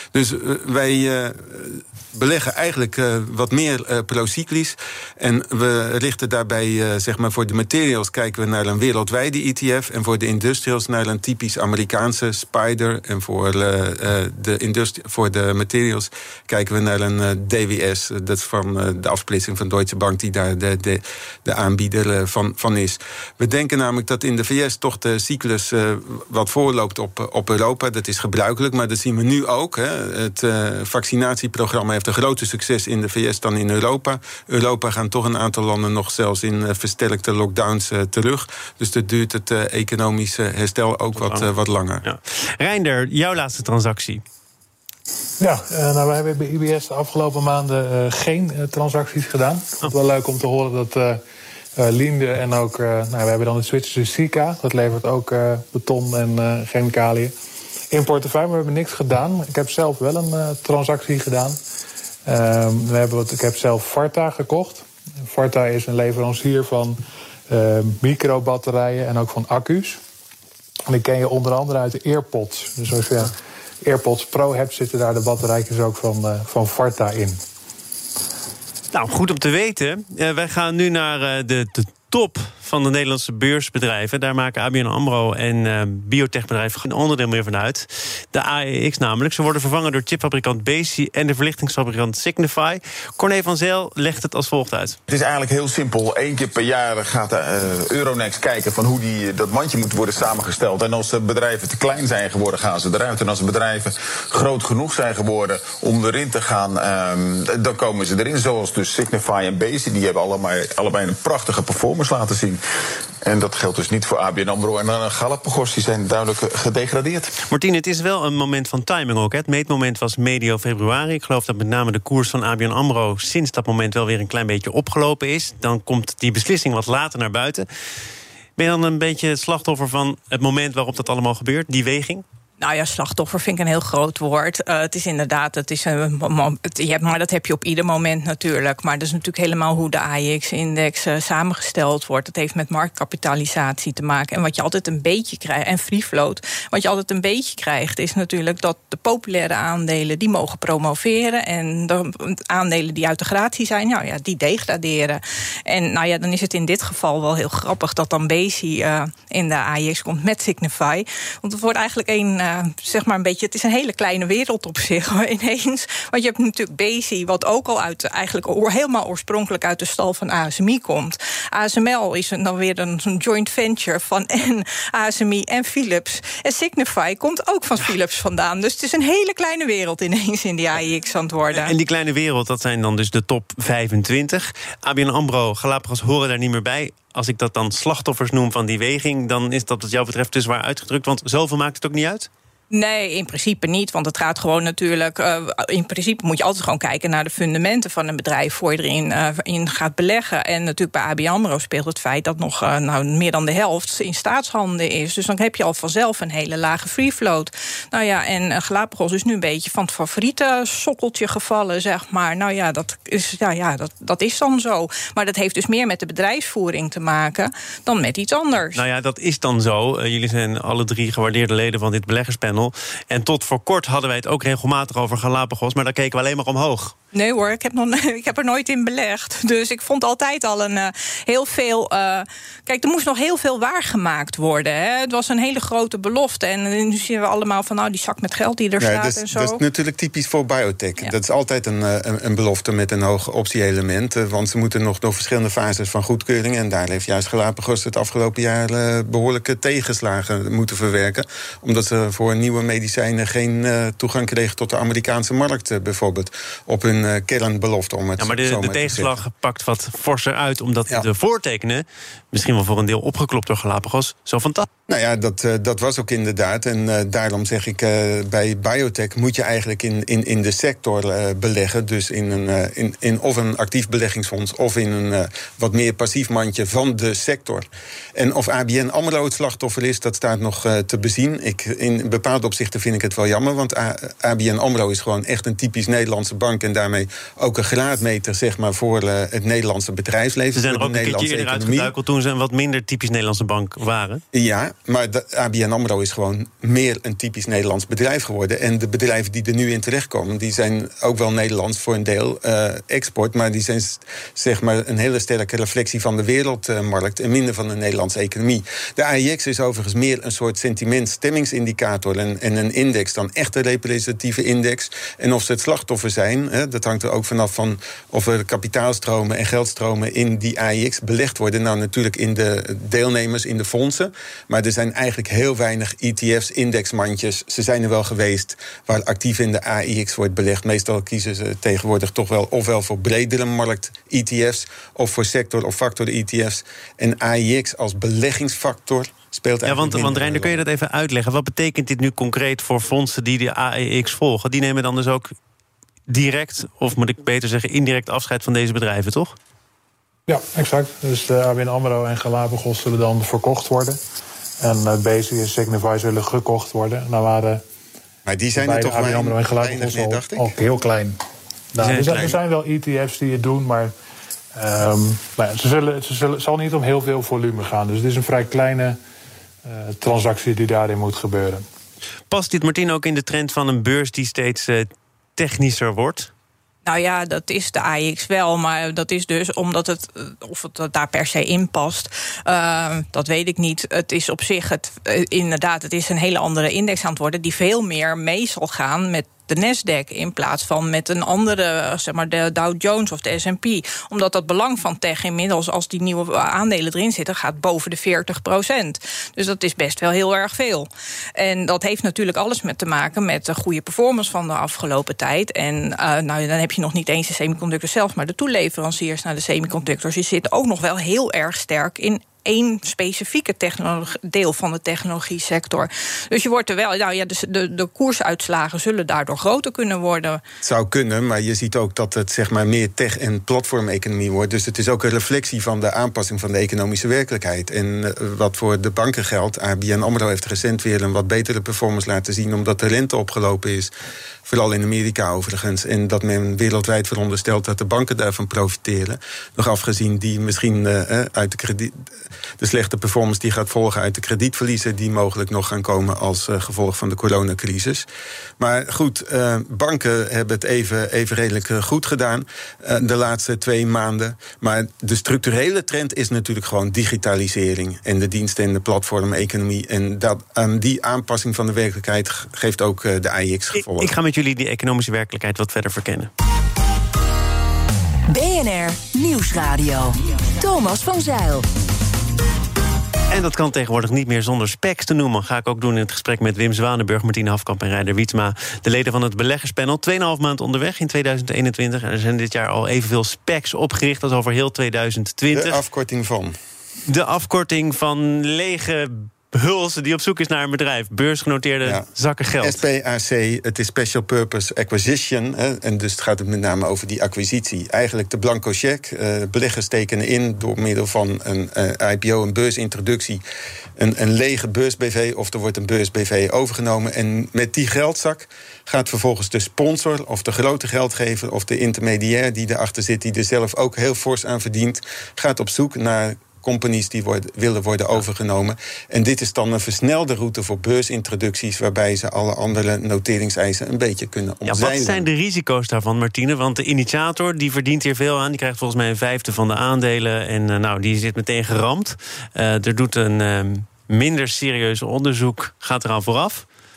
Dus wij beleggen eigenlijk wat meer uh, procyclisch. En we richten daarbij, uh, zeg maar, voor de materials kijken we naar een wereldwijde ETF. En voor de industrials naar een typisch Amerikaanse Spider. En voor, de, voor de materials kijken we naar een DWS. Dat is van de afsplitsing van Deutsche Bank, die daar de, de, de aanbieder van, van is. We denken namelijk dat in de VS toch de cyclus wat voorloopt op, op Europa. Dat is gebruikelijk, maar dat zien we nu ook. Hè. Het vaccinatieprogramma heeft een groter succes in de VS dan in Europa. Europa gaan toch een aantal landen nog zelfs in uh, versterkte lockdowns uh, terug. Dus dat duurt het uh, economische herstel ook wat, wat langer. Ja. Reinder, jouw laatste transactie. Ja, nou, wij hebben bij IBS de afgelopen maanden geen transacties gedaan. Het is wel leuk om te horen dat Linde en ook... nou, we hebben dan de Zwitserse Sika. Dat levert ook beton en chemicaliën in portefeuille. Maar we hebben niks gedaan. Ik heb zelf wel een transactie gedaan. Um, we hebben wat, ik heb zelf Varta gekocht. Varta is een leverancier van uh, microbatterijen en ook van accu's. En die ken je onder andere uit de AirPods. Dus als je AirPods Pro hebt, zitten daar de batterijtjes ook van, uh, van Varta in. Nou, goed om te weten. Uh, wij gaan nu naar uh, de, de top van de Nederlandse beursbedrijven. Daar maken ABN AMRO en uh, biotechbedrijven geen onderdeel meer van uit. De AEX namelijk. Ze worden vervangen door chipfabrikant Besi en de verlichtingsfabrikant Signify. Corné van Zel legt het als volgt uit. Het is eigenlijk heel simpel. Eén keer per jaar gaat de uh, Euronext kijken van hoe die, dat mandje moet worden samengesteld. En als de bedrijven te klein zijn geworden, gaan ze eruit. En als de bedrijven groot genoeg zijn geworden om erin te gaan, um, dan komen ze erin. Zoals dus Signify en Besi. Die hebben allebei een prachtige performance laten zien. En dat geldt dus niet voor ABN AMRO en uh, Galapagos. Die zijn duidelijk gedegradeerd. Martien, het is wel een moment van timing ook. Het meetmoment was medio februari. Ik geloof dat met name de koers van ABN AMRO... sinds dat moment wel weer een klein beetje opgelopen is. Dan komt die beslissing wat later naar buiten. Ben je dan een beetje het slachtoffer van het moment waarop dat allemaal gebeurt? Die weging? Nou ja, slachtoffer vind ik een heel groot woord. Uh, het is inderdaad, het is een, het, je hebt, maar dat heb je op ieder moment natuurlijk. Maar dat is natuurlijk helemaal hoe de AIX-index uh, samengesteld wordt. Dat heeft met marktkapitalisatie te maken. En wat je altijd een beetje krijgt, en free float, wat je altijd een beetje krijgt, is natuurlijk dat de populaire aandelen die mogen promoveren. En de aandelen die uit de gratie zijn, nou ja, die degraderen. En nou ja, dan is het in dit geval wel heel grappig dat dan Bezi uh, in de AIX komt met Signify. Want het wordt eigenlijk een uh, zeg maar een beetje, het is een hele kleine wereld op zich ineens. Want je hebt natuurlijk Bezi, wat ook al uit eigenlijk helemaal oorspronkelijk uit de stal van ASMI komt. ASML is dan weer een, een, joint venture van en ASMI en Philips. En Signify komt ook van Philips vandaan. Dus het is een hele kleine wereld ineens in die AIX aan het worden. En die kleine wereld, dat zijn dan dus de top 25. ABN AMRO, Galapagos horen daar niet meer bij als ik dat dan slachtoffers noem van die weging, dan is dat wat jou betreft te zwaar uitgedrukt. Want zoveel maakt het ook niet uit? Nee, in principe niet. Want het gaat gewoon natuurlijk. Uh, in principe moet je altijd gewoon kijken naar de fundamenten van een bedrijf voor je erin uh, in gaat beleggen. En natuurlijk bij ABN Amro speelt het feit dat nog uh, nou, meer dan de helft in staatshanden is. Dus dan heb je al vanzelf een hele lage free float. Nou ja, en Galapagos is nu een beetje van het favoriete sokkeltje gevallen, zeg maar. Nou ja, dat is, ja, ja, dat, dat is dan zo. Maar dat heeft dus meer met de bedrijfsvoering te maken dan met iets anders. Nou ja, dat is dan zo. jullie zijn alle drie gewaardeerde leden van dit beleggerspanel. En tot voor kort hadden wij het ook regelmatig over Galapagos, maar daar keken we alleen maar omhoog. Nee hoor, ik heb, nog, ik heb er nooit in belegd. Dus ik vond altijd al een uh, heel veel. Uh, kijk, er moest nog heel veel waargemaakt worden. Hè. Het was een hele grote belofte. En nu zien we allemaal van nou, die zak met geld die er ja, staat en zo. Dat is natuurlijk typisch voor biotech. Ja. Dat is altijd een, een, een, belofte met een hoog optie-element. Want ze moeten nog door verschillende fases van goedkeuring. En daar heeft juist Galapagos het afgelopen jaar uh, behoorlijke tegenslagen moeten verwerken. Omdat ze voor nieuwe medicijnen geen toegang kregen tot de Amerikaanse markt, bijvoorbeeld. Op hun uh, kernbelofte om het ja, maar de, de tegenslag pakt wat forser uit, omdat ja. de voortekenen, misschien wel voor een deel opgeklopt door Galapagos, zo fantastisch. Nou ja, dat, uh, dat was ook inderdaad. En uh, daarom zeg ik, bij biotech moet je eigenlijk in, in, in de sector beleggen. Dus in, een, in, in of een actief beleggingsfonds of in een wat meer passief mandje van de sector. En of ABN AMRO het slachtoffer is, dat staat nog te bezien. Ik, in bepaalde opzichten vind ik het wel jammer, want ABN AMRO is gewoon echt een typisch Nederlandse bank en daarmee ook een graadmeter zeg maar, voor het Nederlandse bedrijfsleven. Ze zijn er ook de een keertje eerder uitgeduikeld toen ze een wat minder typisch Nederlandse bank waren. Ja, maar de ABN AMRO is gewoon meer een typisch Nederlands bedrijf geworden. En de bedrijven die er nu in terechtkomen, die zijn ook wel Nederlands voor een deel uh, export. Maar die zijn zeg maar een hele sterke reflectie van de wereldmarkt en minder van de Nederlandse economie. De AIX is overigens meer een soort sentiment stemmingsindicator en, en een index dan echt een representatieve index. En of ze het slachtoffer zijn, hè, dat hangt er ook vanaf van of er kapitaalstromen en geldstromen in die AIX belegd worden. Nou, natuurlijk in de deelnemers, in de fondsen. Maar er zijn eigenlijk heel weinig ETF's, indexmandjes. Ze zijn er wel geweest waar actief in de AIX wordt belegd. Meestal kiezen ze tegenwoordig toch wel ofwel voor bredere markt ETF's of voor sector- of factor-ETF's. En AIX als beleggingsfactor speelt Ja, want, want Reiner, kun je dat even uitleggen? Wat betekent dit nu concreet voor fondsen die de AEX volgen? Die nemen dan dus ook direct, of moet ik beter zeggen, indirect afscheid van deze bedrijven, toch? Ja, exact. Dus de ABN AMRO en Galapagos zullen dan verkocht worden. En uh, Basic en Signify zullen gekocht worden. Nou waren maar die zijn er toch ABN AMRO en Galapagos al, al, heel klein. Nou, er, zijn, er zijn wel ETF's die het doen, maar Ehm, maar ze zullen, ze zullen, het zal niet om heel veel volume gaan. Dus het is een vrij kleine uh, transactie die daarin moet gebeuren. Past dit, Martin, ook in de trend van een beurs die steeds uh, technischer wordt? Nou ja, dat is de AX wel, maar dat is dus omdat het, of het daar per se in past, uh, dat weet ik niet. Het is op zich, het, inderdaad, het is een hele andere index aan het worden, die veel meer mee zal gaan met de Nasdaq in plaats van met een andere, zeg maar de Dow Jones of de S&P. Omdat dat belang van tech inmiddels, als die nieuwe aandelen erin zitten, gaat boven de 40 procent. Dus dat is best wel heel erg veel. En dat heeft natuurlijk alles met te maken met de goede performance van de afgelopen tijd. En uh, nou, dan heb je nog niet eens de semiconductors zelf, maar de toeleveranciers naar de semiconductors. Die zitten ook nog wel heel erg sterk in één specifieke deel van de technologie sector. Dus je wordt er wel, nou ja, de, de, de koersuitslagen zullen daardoor groter kunnen worden. Het zou kunnen, maar je ziet ook dat het zeg maar meer tech- en platformeconomie wordt. Dus het is ook een reflectie van de aanpassing van de economische werkelijkheid. En uh, wat voor de banken geldt, ABN AMRO heeft recent weer een wat betere performance laten zien, omdat de rente opgelopen is. Vooral in Amerika overigens. En dat men wereldwijd veronderstelt dat de banken daarvan profiteren. Nog afgezien die misschien uh, uit de, krediet, de slechte performance die gaat volgen uit de kredietverliezen... die mogelijk nog gaan komen als uh, gevolg van de coronacrisis. Maar goed, uh, banken hebben het even, even redelijk goed gedaan de laatste twee maanden. Maar de structurele trend is natuurlijk gewoon digitalisering... en de diensten en de platformeconomie. En dat, die aanpassing van de werkelijkheid geeft ook de AIX gevolgen. Ik, ik ga met jullie die economische werkelijkheid wat verder verkennen. BNR Nieuwsradio. Thomas van Zeil. En dat kan tegenwoordig niet meer zonder specs te noemen. Ga ik ook doen in het gesprek met Wim Zwanenburg, Martine Hafkamp en Rijder Wietsma. De leden van het beleggerspanel. 2,5 maand onderweg in 2021. En er zijn dit jaar al evenveel specs opgericht als over heel 2020. De afkorting van. De afkorting van lege Hulse die op zoek is naar een bedrijf. Beursgenoteerde ja. zakken geld. SPAC, het is Special Purpose Acquisition. Hè, en dus het gaat het met name over die acquisitie. Eigenlijk de blanco cheque. Uh, beleggers tekenen in door middel van een uh, IPO, een beursintroductie... Een, een lege beurs-BV of er wordt een beurs-BV overgenomen. En met die geldzak gaat vervolgens de sponsor of de grote geldgever... of de intermediair die erachter zit, die er zelf ook heel fors aan verdient... gaat op zoek naar companies die worden, willen worden overgenomen. En dit is dan een versnelde route voor beursintroducties... waarbij ze alle andere noteringseisen een beetje kunnen omzeilen. Ja, wat zijn de risico's daarvan, Martine? Want de initiator die verdient hier veel aan. Die krijgt volgens mij een vijfde van de aandelen. En uh, nou, die zit meteen geramd. Uh, er doet een uh, minder serieus onderzoek, gaat eraan vooraf.